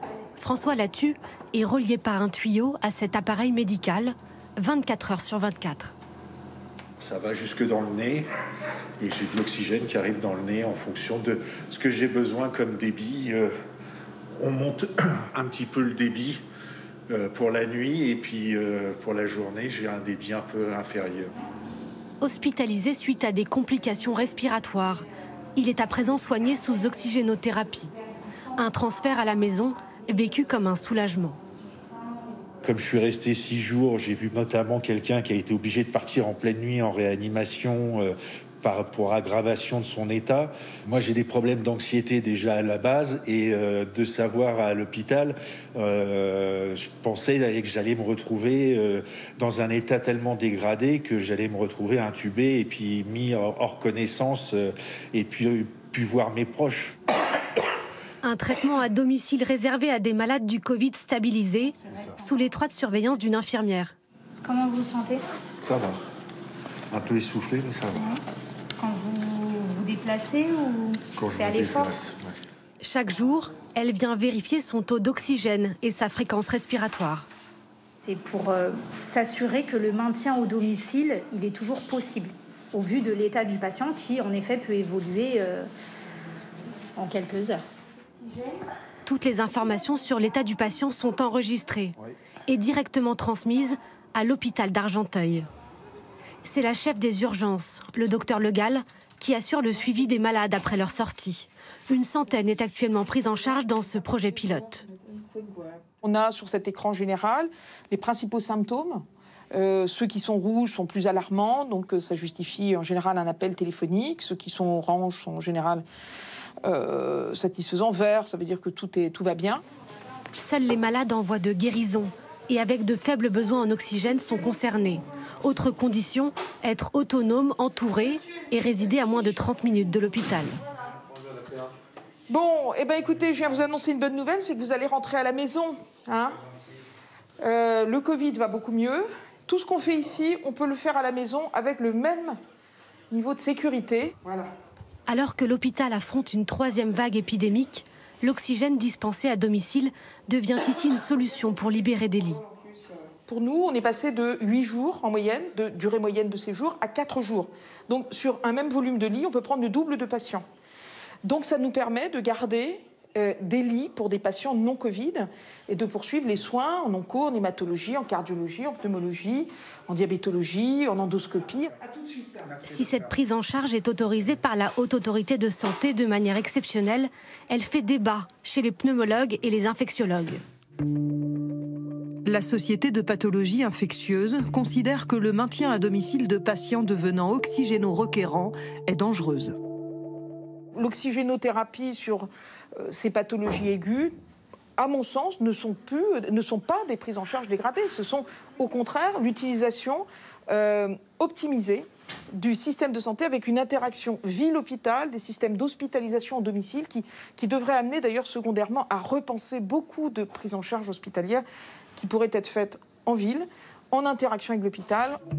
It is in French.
François Latu est relié par un tuyau à cet appareil médical 24 heures sur 24. Ça va jusque dans le nez et j'ai de l'oxygène qui arrive dans le nez en fonction de ce que j'ai besoin comme débit. Euh, on monte un petit peu le débit euh, pour la nuit et puis euh, pour la journée, j'ai un débit un peu inférieur. Hospitalisé suite à des complications respiratoires, il est à présent soigné sous oxygénothérapie. Un transfert à la maison vécu comme un soulagement. Comme je suis resté six jours, j'ai vu notamment quelqu'un qui a été obligé de partir en pleine nuit en réanimation euh, par, pour aggravation de son état. Moi, j'ai des problèmes d'anxiété déjà à la base et euh, de savoir à l'hôpital, euh, je pensais que j'allais me retrouver dans un état tellement dégradé que j'allais me retrouver intubé et puis mis hors connaissance et puis, puis voir mes proches. Un traitement à domicile réservé à des malades du Covid stabilisés, sous l'étroite surveillance d'une infirmière. Comment vous vous sentez? Ça va. Un peu essoufflé, mais ça va. Ou c'est à l'effort Chaque jour, elle vient vérifier son taux d'oxygène et sa fréquence respiratoire. C'est pour euh, s'assurer que le maintien au domicile, il est toujours possible, au vu de l'état du patient qui, en effet, peut évoluer euh, en quelques heures. Toutes les informations sur l'état du patient sont enregistrées et directement transmises à l'hôpital d'Argenteuil. C'est la chef des urgences, le docteur Legal, qui assure le suivi des malades après leur sortie. Une centaine est actuellement prise en charge dans ce projet pilote. On a sur cet écran général les principaux symptômes. Euh, ceux qui sont rouges sont plus alarmants, donc euh, ça justifie en général un appel téléphonique. Ceux qui sont oranges sont en général euh, satisfaisant. Vert, ça veut dire que tout, est, tout va bien. Seuls les malades en voie de guérison et avec de faibles besoins en oxygène sont concernés. Autre condition, être autonome, entouré et résider à moins de 30 minutes de l'hôpital. Bon, eh ben écoutez, je viens vous annoncer une bonne nouvelle, c'est que vous allez rentrer à la maison. Hein euh, le Covid va beaucoup mieux. Tout ce qu'on fait ici, on peut le faire à la maison avec le même niveau de sécurité. Voilà. Alors que l'hôpital affronte une troisième vague épidémique, l'oxygène dispensé à domicile devient ici une solution pour libérer des lits. Pour nous, on est passé de 8 jours en moyenne, de durée moyenne de séjour, à 4 jours. Donc sur un même volume de lits, on peut prendre le double de patients. Donc ça nous permet de garder euh, des lits pour des patients non Covid et de poursuivre les soins en onco, en hématologie, en cardiologie, en pneumologie, en diabétologie, en endoscopie. Si cette prise en charge est autorisée par la Haute Autorité de Santé de manière exceptionnelle, elle fait débat chez les pneumologues et les infectiologues. La Société de pathologie infectieuse considère que le maintien à domicile de patients devenant oxygéno-requérants est dangereuse. L'oxygénothérapie sur euh, ces pathologies aiguës, à mon sens, ne sont, ne sont pas des prises en charge dégradées. Ce sont au contraire l'utilisation euh, du système de santé avec une interaction ville-hôpital, des systèmes d'hospitalisation en domicile qui, qui devraient amener d'ailleurs secondairement à repenser beaucoup de prises en charge hospitalières qui pourraient être faites en ville, en interaction avec l'hôpital.